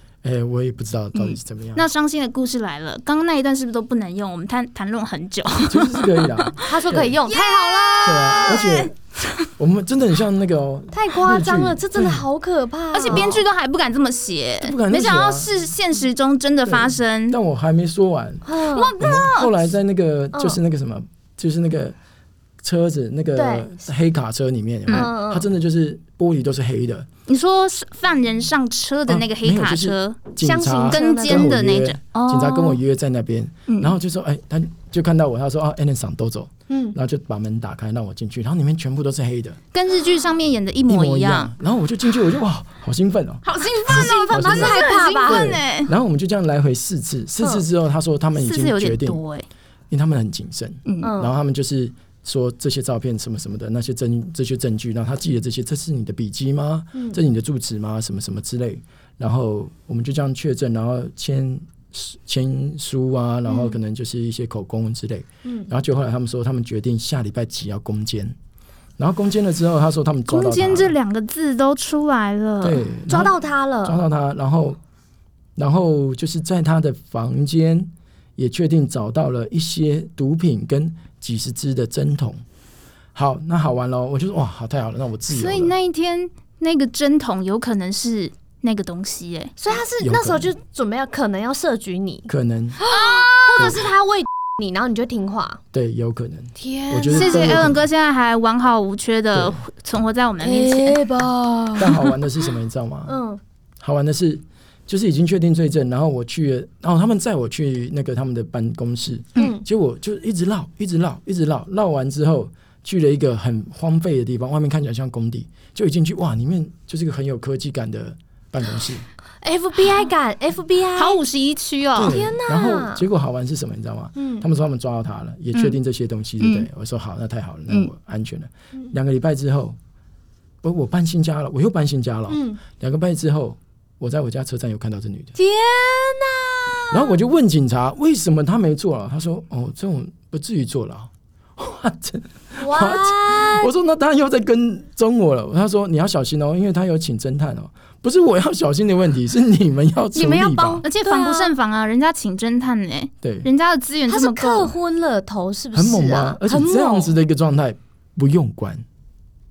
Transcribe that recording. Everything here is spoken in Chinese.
哎，我也不知道到底是怎么样，那伤心的故事来了，刚刚那一段是不是都不能用？我们谈谈论很久，其实是可以的，怎么样，他说可以用，太好了，对啊。而且我们真的很像那个哦，太夸张了，日剧这真的好可怕哦， 嗯而且编剧都还不敢这么写，不敢这么写啊没想到是现实中真的发生。但我还没说完，嗯我们后来在那个嗯就是那个什么，就是那个车子那个对黑卡车里面，有没有嗯嗯嗯它真的就是玻璃都是黑的，你说是犯人上车的那啊个黑卡车，警相察信跟跟跟我监的那约，种，哦警察跟我，约在那边，嗯然后就说哎，他就看到我，他说啊 a n 赏都走，嗯然后就把门打开让我进去，然后里面全部都是黑的，跟日剧上面演的一模模一样，，然后我就进去，我就哇，好兴奋哦。好兴奋哦！好兴奋他是害怕吧？对哎，嗯然后我们就这样来回四次，四次之后，他说他们已四经次有决点定，多哎，因为他们很谨慎，嗯，嗯然后他们就是说这些照片什么什么的那些证这些证据，然后他记得这些，这是你的笔迹吗？嗯这是你的住址吗？什么什么之类。然后我们就这样确证，然后签签书啊，然后可能就是一些口供之类。嗯然后就后来他们说，他们决定下礼拜几要攻坚。然后攻坚了之后，他说他们抓到空他间了这两个字都出来了，对，抓然后到他嗯抓了，到他，然后然后就是在他的房间也确定找到了一些毒品跟几十支的针筒。好，那好玩喽！我就说哇，好太好了，那我自由所了。以那一天那个针筒有可能是那个东西哎，所以他是有可能那时候就准备要可能要设局你，可能哦或者是他喂你，然后你就听话，对，有可能。天我觉得谢谢都有可 Alan 能哥，现在还完好无缺的对存活在我们面前。吧，但好玩的是什么，你知道吗？嗯好玩的是，就是已经确定罪证，然后我去了，然后他们载我去那个他们的办公室，嗯，结果就一直绕，一直绕，一直绕，绕完之后去了一个很荒废的地方，外面看起来像工地，就一进去哇，里面就是个很有科技感的办公 室。 FBI 感 FBI，好，五十一区哦，对天哪然后结果好玩是什么？你知道吗？嗯他们说他们抓到他了，也确定这些东西，对不对？我说好，那太好了，那我安全了。嗯两个礼拜之后，我我搬新家了，我又搬新家了。嗯，两个礼拜之后，我在我家车站有看到这女的，天哪，然后我就问警察为什么她没坐牢，他说哦，这种不至于坐牢。 哇，这哇， 我说那当然又在跟踪我了。他说你要小心哦，因为他有请侦探哦，不是我要小心的问题，是你们要处你们要理吧帮？而且防不胜防啊，人家请侦探哎，对，人家的资源他这是么客够，昏了头，是不很猛是吧啊？？而且很这样子猛的一个状态不用管。